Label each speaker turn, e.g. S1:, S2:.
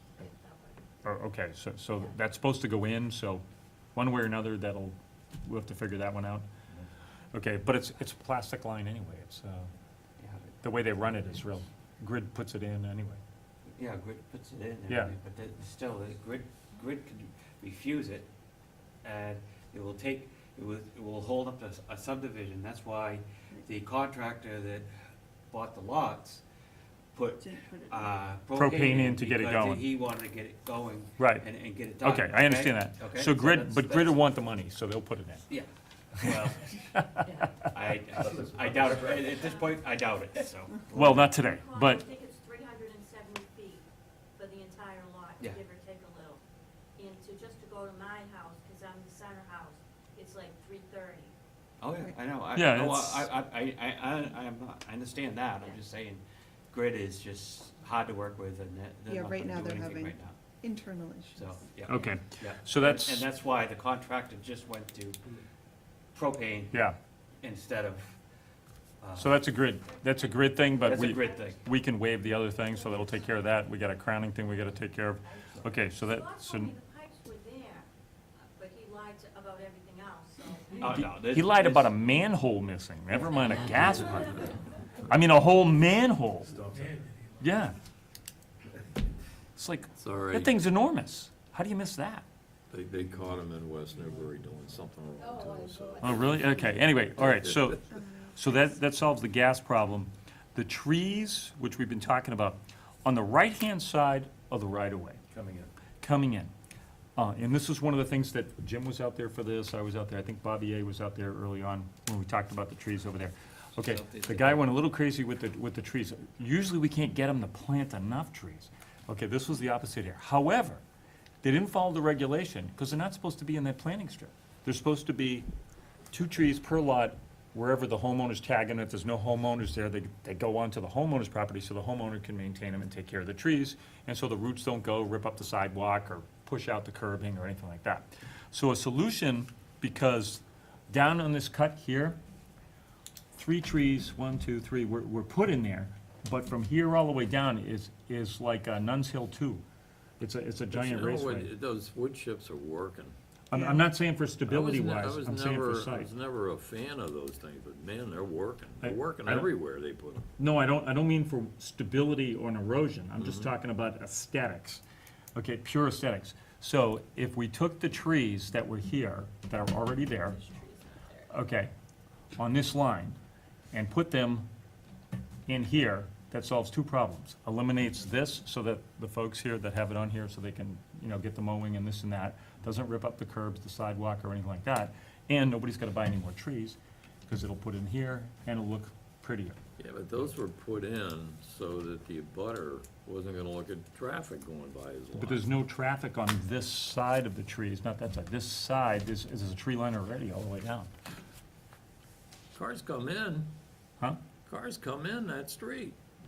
S1: oh, okay, so, so that's supposed to go in, so one way or another, that'll, we'll have to figure that one out. Okay, but it's, it's a plastic line anyway, it's, uh, the way they run it is real, grid puts it in anyway.
S2: Yeah, grid puts it in, and
S1: Yeah.
S2: everything, but then still, the grid, grid could refuse it, and it will take, it will, it will hold up a s- a subdivision, that's why the contractor that bought the lots put,
S3: Didn't put it in.
S2: uh,
S1: Propane
S2: propane
S1: in
S2: in
S1: to get it
S2: because
S1: going.
S2: he wanted to get it going
S1: Right,
S2: and, and get it done.
S1: okay, I understand
S2: Okay,
S1: that. So
S2: that's-
S1: grid, but grid
S2: that's-
S1: will want the money, so they'll put it in.
S2: Yeah, well, I, I doubt it, at at this point, I doubt it, so.
S1: Well, not today,
S4: I
S1: but,
S4: think it's three hundred and seventy feet for the entire lot,
S2: Yeah.
S4: give or take a little. And to, just to go to my house, because I'm the center house, it's like three thirty.
S2: Oh, yeah, I know, I,
S1: Yeah,
S2: no,
S1: it's-
S2: I, I, I, I, I, I'm not- I understand that, I'm just saying, grid is just hard to work with and that,
S3: Yeah,
S2: they're not
S3: right
S2: gonna
S3: now
S2: do
S3: they're
S2: anything
S3: having-
S2: right now,
S3: Internal issues.
S2: so, yeah.
S1: okay,
S2: yeah.
S1: so
S2: And-
S1: that's-
S2: And that's why the contractor just went to propane
S1: yeah.
S2: instead of, uh,
S1: So that's a grid, that's a grid thing, but
S2: that's a
S1: we,
S2: grid thing.
S1: we can waive the other thing, so that'll take care of that. We got a crowning thing we gotta take care of. Okay, so that,
S4: Scott
S1: so,
S4: told me the pipes were there, uh, but he lied to- about everything else, so.
S2: Oh, no, this-
S1: he lied
S2: this-
S1: about a manhole missing, never mind a gas pipe. I mean, a whole manhole. Yeah. It's like,
S5: Sorry,
S1: that thing's enormous. How do you miss that?
S5: they, they caught him in West Newbury doing something wrong too, so.
S1: Oh, really? Okay, anyway, all right, so, so that, that solves the gas problem. The trees, which we've been talking about, on the right-hand side of the right-of-way. Coming in. Coming in. Uh, and this is one of the things that Jim was out there for this, I was out there, I think Bobby A was out there early on when we talked about the trees over there. Okay, the guy went a little crazy with the, with the trees. Usually we can't get him to plant enough trees. Okay, this was the opposite here. However, they didn't follow the regulation, because they're not supposed to be in that planting strip. They're supposed to be two trees per lot wherever the homeowner's tagging. If there's no homeowners there, they, they go onto the homeowner's property so the homeowner can maintain them and take care of the trees. And so the roots don't go rip up the sidewalk or push out the curbing or anything like that. So a solution, because down on this cut here, three trees, one, two, three, were, were put in there. But from here all the way down is, is like uh, Nuns Hill Two. It's a, it's a
S5: You
S1: giant
S5: know, when-
S1: raceway.
S5: Those wood chips are working.
S1: I'm, I'm not saying for
S5: I was
S1: stability
S5: ne-
S1: wise,
S5: I was
S1: I'm saying
S5: never-
S1: for
S5: I
S1: sight.
S5: was never a fan of those things, but man, they're working.
S1: I-
S5: They're working
S1: I don't-
S5: everywhere they put them.
S1: No, I don't, I don't mean for stability or an erosion, I'm
S5: Mm-hmm.
S1: just talking about aesthetics, okay, pure aesthetics. So if we took the trees that were here, that are already there, okay, on this line, and put them in here, that solves two problems. Eliminates this, so that the folks here that have it on here, so they can, you know, get the mowing and this and that, doesn't rip up the curbs, the sidewalk, or anything like that, and nobody's gotta buy any more trees, because it'll put in here, and it'll look prettier.
S5: Yeah, but those were put in so that the butter wasn't gonna look at traffic going by his
S1: But there's
S5: lot.
S1: no traffic on this side of the trees, not that side, this side, there's, there's a tree line already all the way down,
S5: Cars come in,
S1: huh?
S5: cars come in that street.